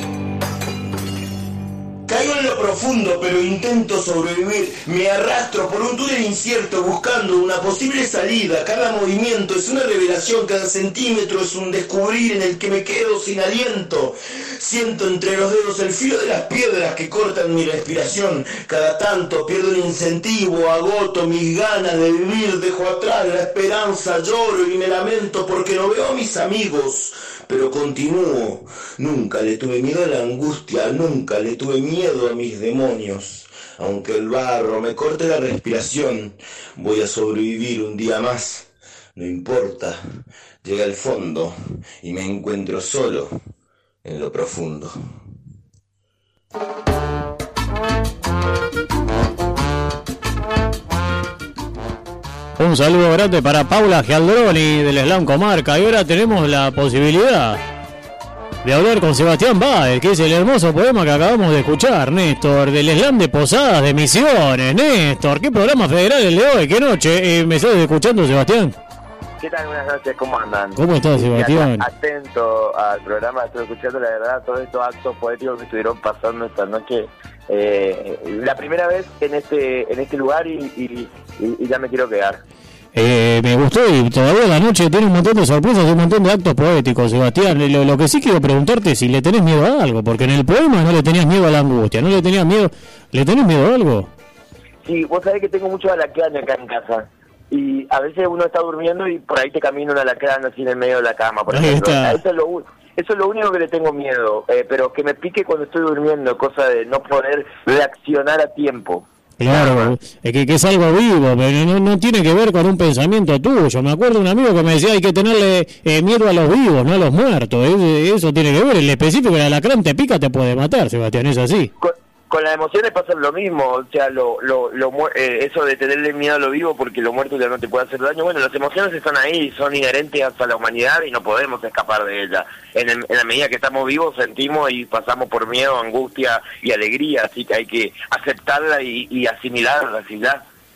Un túnel incierto buscando una posible salida. Cada movimiento es una revelación, cada centímetro es un descubrir en el que me quedo sin aliento. Siento entre los dedos el filo de las piedras que cortan mi respiración. Cada tanto pierdo el incentivo, agoto mis ganas de vivir, dejo atrás la esperanza, lloro y me lamento porque no veo a mis amigos pero continúo. Nunca le tuve miedo a la angustia, nunca le tuve miedo a mis demonios. Aunque el barro me corte la respiración, voy a sobrevivir un día más. No importa, llega al fondo y me encuentro solo en lo profundo. Un saludo grande para Paula Gialdroni del Slam Comarca y ahora tenemos la posibilidad de hablar con Sebastián Baez, que es el hermoso poema que acabamos de escuchar, Néstor, del Slam de Posadas de Misiones. Néstor, ¿qué programa federal el de hoy? ¿Qué noche? Eh, ¿Me estás escuchando, Sebastián? ¿Qué tal? Buenas noches, ¿cómo andan? ¿Cómo estás, Sebastián? Atento al programa, estoy escuchando la verdad todos estos actos poéticos que estuvieron pasando esta noche. Eh, la primera vez en este en este lugar y, y ya me quiero quedar. Eh, me gustó y todavía la noche tiene un montón de sorpresas un montón de actos poéticos, Sebastián. Lo, lo, que sí quiero preguntarte es si le tenés miedo a algo, porque en el poema no le tenías miedo a la angustia, no le tenías miedo, ¿le tenés miedo a algo? Sí, vos sabés que tengo mucho alacrán acá en casa. Y a veces uno está durmiendo y por ahí te camina un alacrán así en el medio de la cama, por Ahí ejemplo. está. Eso es lo, eso es lo único que le tengo miedo, eh, pero que me pique cuando estoy durmiendo, cosa de no poder reaccionar a tiempo. Claro, es que, que es algo vivo, pero no, no tiene que ver con un pensamiento tuyo. Me acuerdo de un amigo que me decía hay que tenerle eh, miedo a los vivos, no a los muertos. Es- eso tiene que ver. El específico del alacrán te pica, te puede matar, Sebastián, es así. Con las emociones pasa lo mismo, o sea, lo, lo, lo eh, eso de tenerle miedo a lo vivo porque lo muerto ya no te puede hacer daño. Bueno, las emociones están ahí, son inherentes a la humanidad y no podemos escapar de ellas. En, el- en la medida que estamos vivos sentimos y pasamos por miedo, angustia y alegría, así que hay que aceptarla y, y asimilarla, ya.